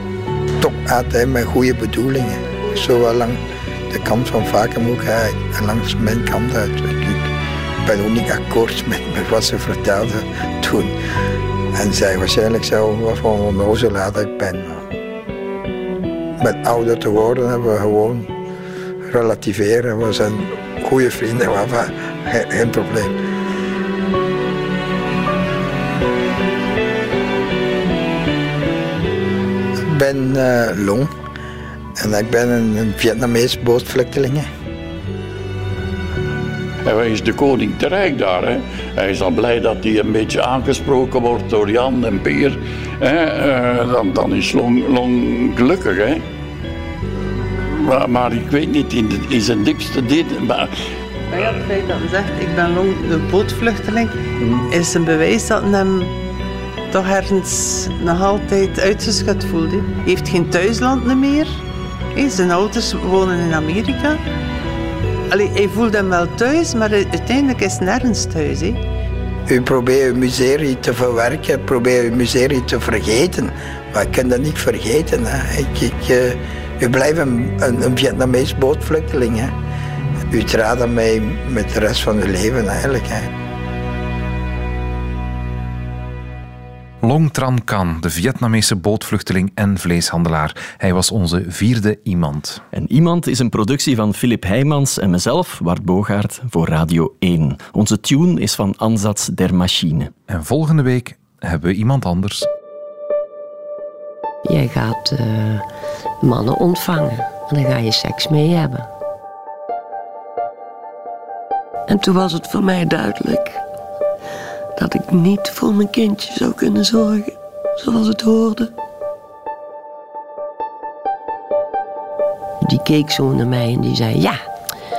toch altijd met goede bedoelingen. Zowel lang de kant van vakenmoedigheid en langs mijn kant uit. Ik ben ook niet akkoord met, wat ze vertelde toen. En zij waarschijnlijk voor een onnozelaar dat ik ben. Met ouder te worden hebben we gewoon relativeren. We zijn goede vrienden, maar geen probleem. Ik ben uh, Long en ik ben een, Vietnamese bootvluchteling. Hij is de koning te rijk daar. Hè. Hij is al blij dat hij een beetje aangesproken wordt door Jan en Peer. Hè. Uh, dan, dan is Long, Long gelukkig. Hè. Maar, maar ik weet niet, in, de, in zijn diepste dit. Maar... maar ja, het feit dat hij zegt, ik ben Long de bootvluchteling, hmm. is een bewijs dat hem toch ergens nog altijd uitgeschud voelt. Hij heeft geen thuisland meer. Zijn ouders wonen in Amerika. Allee, hij voelt hem wel thuis, maar uiteindelijk is nergens thuis. U probeert uw miserie te verwerken, probeert uw miserie te vergeten. Maar ik kan dat niet vergeten. Hè. Ik, ik, uh, u blijft een, een, een Vietnamees bootvluchteling. Hè. U traadt mij met de rest van uw leven eigenlijk. Hè. Long Tran Can, de Vietnamese bootvluchteling en vleeshandelaar. Hij was onze vierde iemand. En Iemand is een productie van Philip Heijmans en mezelf, Wart Bogaert, voor Radio 1. Onze tune is van Ansatz der Machine. En volgende week hebben we iemand anders. Jij gaat uh, mannen ontvangen en dan ga je seks mee hebben. En toen was het voor mij duidelijk dat ik niet voor mijn kindje zou kunnen zorgen zoals het hoorde. Die keek zo naar mij en die zei: Ja,